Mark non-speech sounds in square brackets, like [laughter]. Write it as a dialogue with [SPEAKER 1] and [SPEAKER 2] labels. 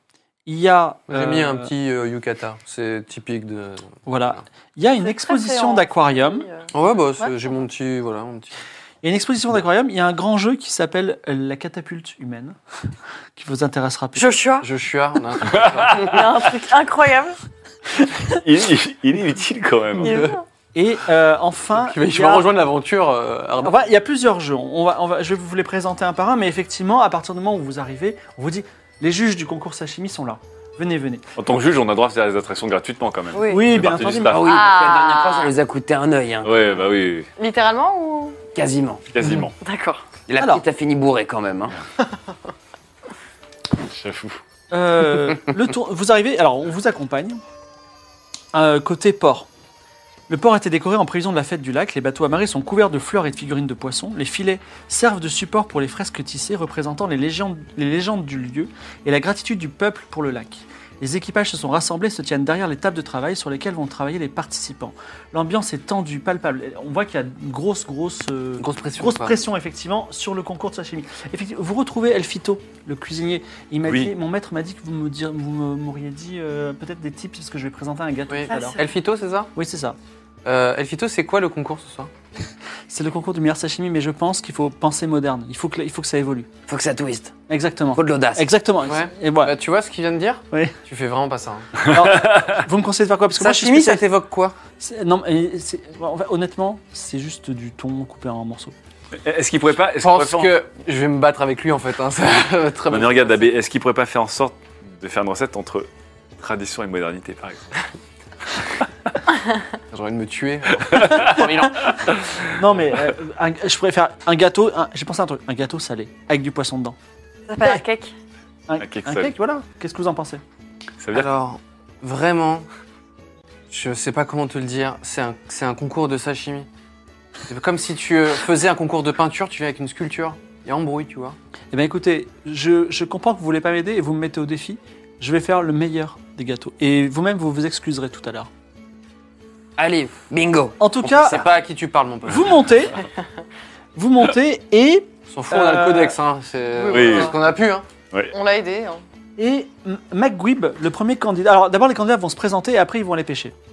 [SPEAKER 1] Il y a.
[SPEAKER 2] J'ai
[SPEAKER 1] euh,
[SPEAKER 2] mis un petit euh, yukata. C'est typique de.
[SPEAKER 1] Voilà. Il y a une
[SPEAKER 3] C'est très,
[SPEAKER 1] exposition
[SPEAKER 3] très
[SPEAKER 1] d'aquarium.
[SPEAKER 3] Euh,
[SPEAKER 2] Ouais, bah, c'est-
[SPEAKER 3] Ouais.
[SPEAKER 2] j'ai mon petit. Voilà, mon petit.
[SPEAKER 1] Il y a une exposition d'aquarium. Il y a un grand jeu qui s'appelle euh, La catapulte humaine, [laughs] qui vous intéressera peut-être.
[SPEAKER 3] Joshua,
[SPEAKER 2] Joshua, on a un truc.
[SPEAKER 3] il y a un truc incroyable.
[SPEAKER 4] Il, il- il est utile quand même.
[SPEAKER 3] Il est
[SPEAKER 2] Euh,
[SPEAKER 3] bien.
[SPEAKER 1] Et euh, enfin.
[SPEAKER 2] [laughs] qui va-
[SPEAKER 1] il
[SPEAKER 2] qui
[SPEAKER 1] y
[SPEAKER 2] va
[SPEAKER 1] a-
[SPEAKER 2] rejoindre l'aventure. euh,
[SPEAKER 1] On
[SPEAKER 2] ardente.
[SPEAKER 1] va- il y a plusieurs jeux. On va, on va- je vais vous les présenter un par un, mais effectivement, à partir du moment où vous arrivez, on vous dit les juges du concours sashimi sont là. Venez, venez.
[SPEAKER 4] En tant que juge, on a droit à faire des attractions gratuitement quand même.
[SPEAKER 3] Oui.
[SPEAKER 1] Oui,
[SPEAKER 4] C'est
[SPEAKER 1] bien
[SPEAKER 4] parti du
[SPEAKER 1] entendu.
[SPEAKER 4] staff.
[SPEAKER 5] Ah oui, parce que la dernière fois,
[SPEAKER 3] Ah.
[SPEAKER 5] ça nous a coûté un œil, hein,
[SPEAKER 4] Ouais, bah oui,
[SPEAKER 3] Littéralement ou
[SPEAKER 5] quasiment.
[SPEAKER 4] quasiment.
[SPEAKER 3] D'accord.
[SPEAKER 5] Et la
[SPEAKER 1] Alors.
[SPEAKER 5] petite a fini bourrée quand même. hein.
[SPEAKER 4] J'avoue.
[SPEAKER 1] Euh, le tour, vous arrivez, alors on vous accompagne. Euh, côté port. Le port était décoré en prévision de la fête du lac. Les bateaux amarrés sont couverts de fleurs et de figurines de poissons. Les filets servent de support pour les fresques tissées représentant les légendes, les légendes du lieu et la gratitude du peuple pour le lac. Les équipages se sont rassemblés et se tiennent derrière les tables de travail sur lesquelles vont travailler les participants. L'ambiance est tendue, palpable. On voit qu'il y a une grosse, grosse, euh,
[SPEAKER 2] Grosse pression.
[SPEAKER 1] Grosse
[SPEAKER 2] quoi.
[SPEAKER 1] pression, effectivement, sur le concours de sashimi. Effectivement, vous retrouvez Elfito, le cuisinier. Il m'a
[SPEAKER 4] Oui.
[SPEAKER 1] dit, mon maître m'a dit que vous me dire- vous me- m'auriez dit euh, peut-être des tips parce que je vais présenter un gâteau
[SPEAKER 2] Oui.
[SPEAKER 1] tout à l'heure.
[SPEAKER 2] Elfito, Ah, c'est ça
[SPEAKER 1] Oui, c'est ça.
[SPEAKER 2] euh, Elfito, c'est quoi le concours ce soir
[SPEAKER 1] C'est le concours du meilleur sashimi, mais je pense qu'il faut penser moderne. Il faut que, il faut que ça évolue.
[SPEAKER 5] Faut que ça twist.
[SPEAKER 1] Exactement.
[SPEAKER 5] Faut de l'audace.
[SPEAKER 1] Exactement.
[SPEAKER 2] Ouais.
[SPEAKER 1] Et voilà.
[SPEAKER 2] Bah, tu vois ce qu'il vient de dire
[SPEAKER 1] Oui.
[SPEAKER 2] Tu fais vraiment pas ça. hein.
[SPEAKER 1] Vous me conseillez de faire quoi Parce que moi, je suis
[SPEAKER 2] Sashimi, ça
[SPEAKER 1] spécial-
[SPEAKER 2] t'évoque quoi
[SPEAKER 1] c'est- Non, mais c'est- en fait, honnêtement, c'est juste du thon coupé en morceaux.
[SPEAKER 4] Est-ce qu'il pourrait pas.
[SPEAKER 2] Je
[SPEAKER 4] Est-ce qu'il pourrait
[SPEAKER 2] pense
[SPEAKER 4] pas en-
[SPEAKER 2] que je vais me battre avec lui en fait. Hein. [laughs] Ça va être Très
[SPEAKER 4] Non,
[SPEAKER 2] bien.
[SPEAKER 4] mais regarde, Abbé, est-ce qu'il pourrait pas faire en sorte de faire une recette entre tradition et modernité, par exemple
[SPEAKER 2] J'ai envie de me tuer. Trois mille ans.
[SPEAKER 1] Non, mais euh, un- je préfère un gâteau. un- J'ai pensé à un truc, un gâteau salé avec du poisson dedans.
[SPEAKER 3] Ça s'appelle un cake.
[SPEAKER 1] Un,
[SPEAKER 4] Un cake
[SPEAKER 1] un
[SPEAKER 4] salé.
[SPEAKER 1] cake, voilà. Qu'est-ce que vous en pensez
[SPEAKER 4] Ça veut dire
[SPEAKER 2] Alors, vraiment, je sais pas comment te le dire, c'est un, c'est un concours de sashimi. C'est comme si tu euh, faisais un concours de peinture, tu viens avec une sculpture. Il y a embrouille, tu vois.
[SPEAKER 1] Eh bien écoutez, je, je comprends que vous voulez pas m'aider et vous me mettez au défi. Je vais faire le meilleur des gâteaux. Et vous-même, vous vous excuserez tout à l'heure.
[SPEAKER 5] Allez, bingo.
[SPEAKER 1] En tout
[SPEAKER 2] On
[SPEAKER 1] cas,
[SPEAKER 2] sait pas à qui tu parles, mon pote.
[SPEAKER 1] vous montez. vous montez et...
[SPEAKER 2] On s'en fout, on a
[SPEAKER 1] Euh,
[SPEAKER 2] le codex, hein. C'est
[SPEAKER 4] Oui.
[SPEAKER 2] c'est ce qu'on a pu, hein.
[SPEAKER 3] On l'a aidé. hein.
[SPEAKER 1] Et M- McGuib, le premier candidat... Alors d'abord, les candidats vont se présenter et après, ils vont les pêcher.